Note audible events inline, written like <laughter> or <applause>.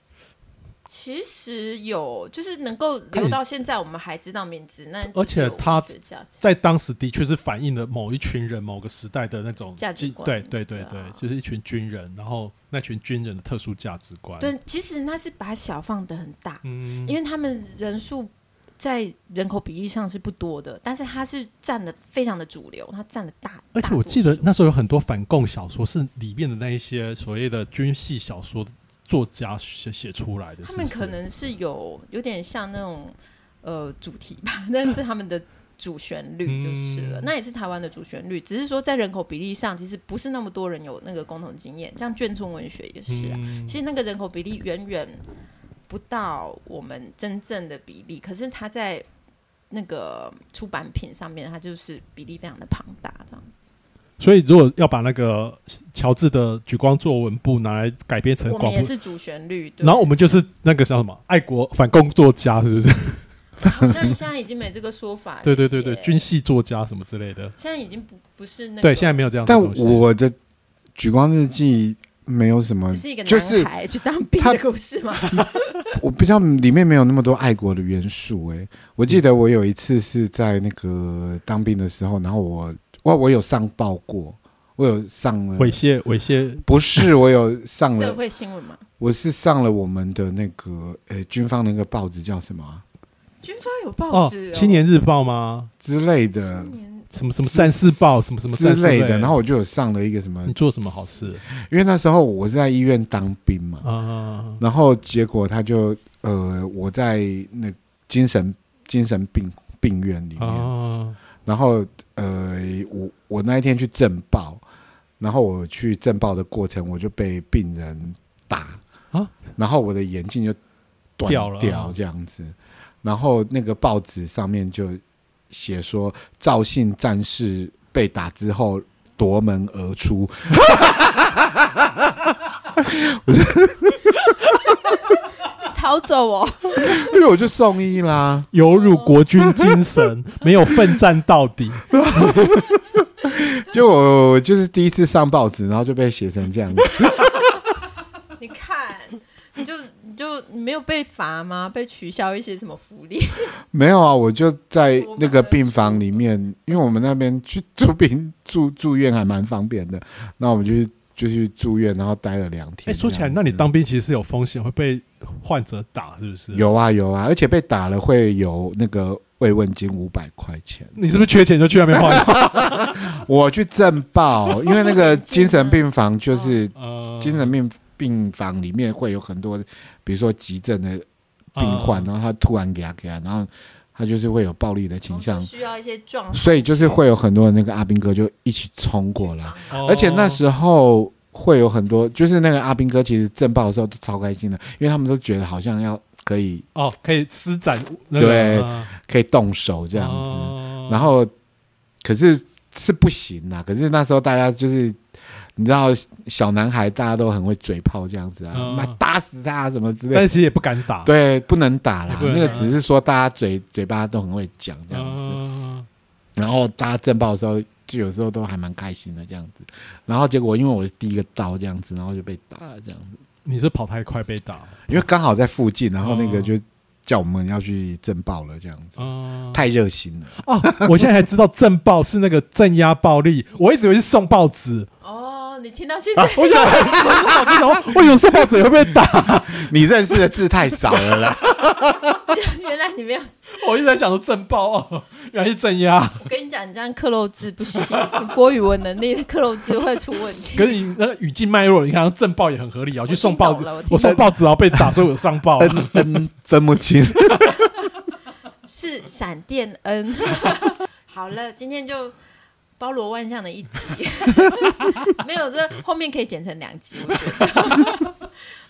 其实有就是能够留到现在，我们还知道名字，那而且他这样子，在当时的确是反映了某一群人、某个时代的那种价值经观对对对对对啊，就是一群军人，然后那群军人的特殊价值观。，对，其实那是把小放的很大，嗯，因为他们人数在人口比例上是不多的，但是他是占的非常的主流，他占了大，而且我记大多得数那时候有很多反共小说是里面的那一些所谓的军系小说作家写写出来的，他是们不是可能是有有点像那种呃主题吧， <laughs> 但是他们的主旋律就是了。嗯那也是台湾的主旋律，只是说在人口比例上，其实不是那么多人有那个共同经验。像眷村文学也是啊，嗯其实那个人口比例远远不到我们真正的比例，可是它在那个出版品上面，它就是比例非常的庞大，这样。所以如果要把那个乔治的《举光作文簿》拿来改编成我们广也播。是主旋律，对然后我 <laughs> 们就是那个叫什么爱国反共作家，是不是？好像现在已经没这个说法了。 <laughs> 对对对对，耶军系作家什么之类的。现在已经不不是那个，对，现在没有这样的但东西。我的《举光日记》没有什么只，是一个嗯就是男孩去当兵他的故事吗？我比较里面没有那么多爱国的元素、欸。我记得我有一次是在那个当兵的时候，然后我我我有上报过，我有上了，猥亵猥亵不是我有上社了，会新闻嘛，我是上了我们的那个呃军方那个报纸叫什么啊、军方有报哦纸、， 《青年日报》吗？之类的青年什么什么战士报，什么什么之战士类的，然后我就有上了一个什么你，做什么好事因为那时候我在医院当兵嘛， <laughs> 啊？然后结果他就呃我在那精神精神病病院里面，啊，然后呃，我我那一天去震爆，然后我去震爆的过程，我就被病人打啊，然后我的眼镜就断掉了啊掉这样子，然后那个报纸上面就写说赵姓战士被打之后夺门而出，逃走 <laughs> 哦，因哎为我就送医啦，有辱国军精神，哦 <laughs> 没有奋战到 <laughs> 底。就我我就是第一次上报纸，然后就被写成这样子，你看，你就你就你没有被罚吗？被取消一些什么福利？没有啊，我就在我们那个病房里面，因为我们那边去住病住住院还蛮方便的，那我们就去就去住院，然后待了两哎、天。说起来，这样那你子当兵其实是有风险，会被患者打，是不是？，有啊有啊，而且被打了会有那个慰问金五百块钱。你是不是缺钱就去那边换？我去震爆，因为那个精神病 <laughs> 房就是呃，精神病病房里面会有很多，比如说急症的病嗯患，啊然后他突然给他给他，然后他就是会有暴力的倾向哦就，需要一些壮士所以就是会有很多的那个阿兵哥就一起冲过来，吧呃，而且那时候。会有很多，就是那个阿兵哥，其实震爆的时候都超开心的，因为他们都觉得好像要可以哦哦，可以施展那个对呃可以动手这样子，哦然后可是是不行啦，可是那时候大家就是你知道小男孩大家都很会嘴炮这样子啊，嗯妈、打死他啊什么之类但的。其实也不敢打，啊对，不能打也啦，不能那打个只是说大家嘴嘴巴都很会讲这样子，嗯，然后大家震爆的时候，就有时候都还蛮开心的这样子，然后结果因为我是第一个到这样子，然后就被打了这样子，你是跑太快被打，因为刚好在附近，然后那个嗯就叫我们要去震爆了这样子，嗯，太热心了。哦，我现在才知道震爆是那个镇压暴力，我一直以为是送报纸，哦，你听到现在啊、我想我就想说为什么送报纸也会被打？你认识的字太少了啦。 <laughs> <laughs> 原来你没有， <laughs> 我一直在想说震爆哦，原来是镇压，我跟你讲，你这样克漏字不行， <laughs> 你国语文能力克漏字会出问题。可是你那个语境脉络，你看震爆也很合理啊，我去送报我纸听懂了我，听我送报纸然后被 <laughs> 打，所以我上报啊。恩恩分不清。是闪电恩。 <laughs> 好了，今天就包罗万象的一集， <laughs> 没有这后面可以剪成两集，我觉得。 <laughs>